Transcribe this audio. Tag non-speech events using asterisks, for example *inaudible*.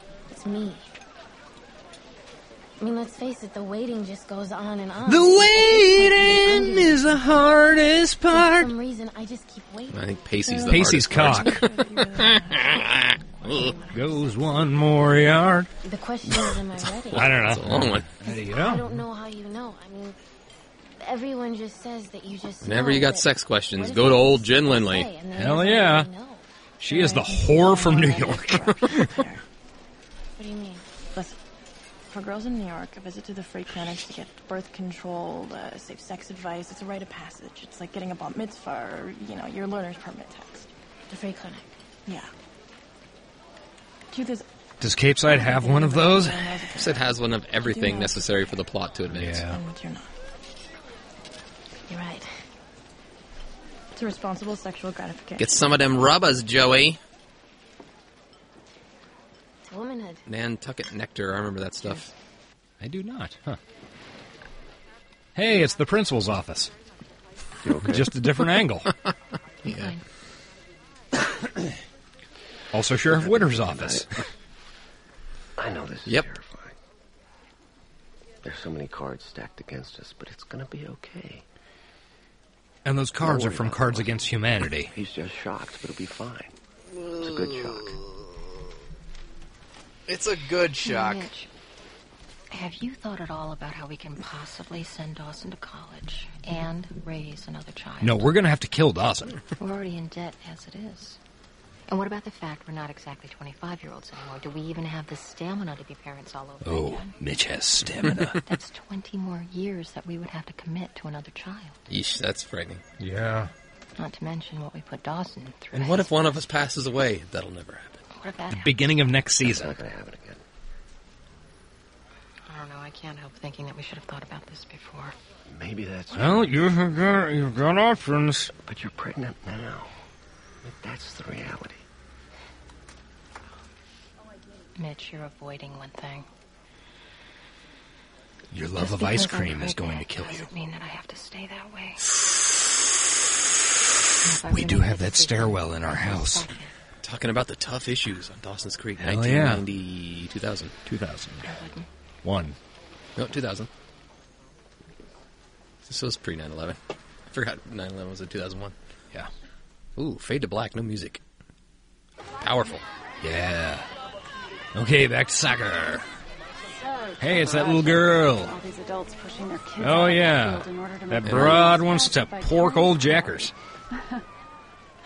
It's me. I mean, let's face it, the waiting just goes on and on. waiting is the hardest For some reason, I just keep waiting. I think Pacey's the Pacey's hardest cock part. goes one more yard. *laughs* The question is, *laughs* am I ready? I don't know. It's a long one. There you I go. don't know how you know. I mean, everyone just says that you just. Whenever know, you got but sex questions, what if go to they old just Jen say, Lindley. and they Hell don't yeah. really know? She is the Right. whore from New York. *laughs* *laughs* What do you mean? Listen, for girls in New York, a visit to the free clinics to get birth control, uh, safe sex advice, it's a rite of passage. It's like getting a bat mitzvah or, you know, your learner's permit text. The free clinic. Yeah. Truth is, Does Capeside have one of those? Yes, It has one of everything necessary for the plot to advance. Yeah. and what you're not. You're right. It's a responsible sexual gratification. Get some of them rubbers, Joey. It's womanhood. Nantucket nectar. I remember that stuff. I do not. Huh. Hey, it's the principal's office. Just a different angle. Yeah. Also, Sheriff Witter's office. I know this is Yep. terrifying. There's so many cards stacked against us, but it's gonna be okay. And those cards Don't are worry from about Cards it. Against Humanity. He's just shocked, but he'll be fine. It's a good shock. It's a good shock. Mitch, have you thought at all about how we can possibly send Dawson to college and raise another child? No, we're going to have to kill Dawson. We're already in debt as it is. And what about the fact we're not exactly 25 year olds anymore? Do we even have the stamina to be parents all over Oh, again? Mitch has *laughs* stamina. That's 20 more years that we would have to commit to another child. Yeesh, that's frightening. yeah. Not to mention what we put Dawson through. And what if one of us passes away? That'll never happen. What if that happens? Beginning of next It's season. not gonna happen again. I don't know. I can't help thinking that we should have thought about this before. Maybe that's. Well, you've got, you've got options. But you're pregnant now. That's the reality. Mitch, you're avoiding one thing. Your love Just of ice because I'm cream is going to pregnant kill you. Doesn't mean that I have to stay that way. *sighs* We do have that stairwell in our house. Talking about the tough issues on Dawson's Creek, Hell yeah. 1990, 2000. 2001. No, 2000. This was pre 9 11. I forgot 9 11 was in 2001. Yeah. Ooh, fade to black, no music. Powerful. Yeah. Okay, back to soccer. So, Hey, it's that little girl. All these adults pushing their kids out Oh of the yeah, field in order to that make broad money. wants to pork old Jackers.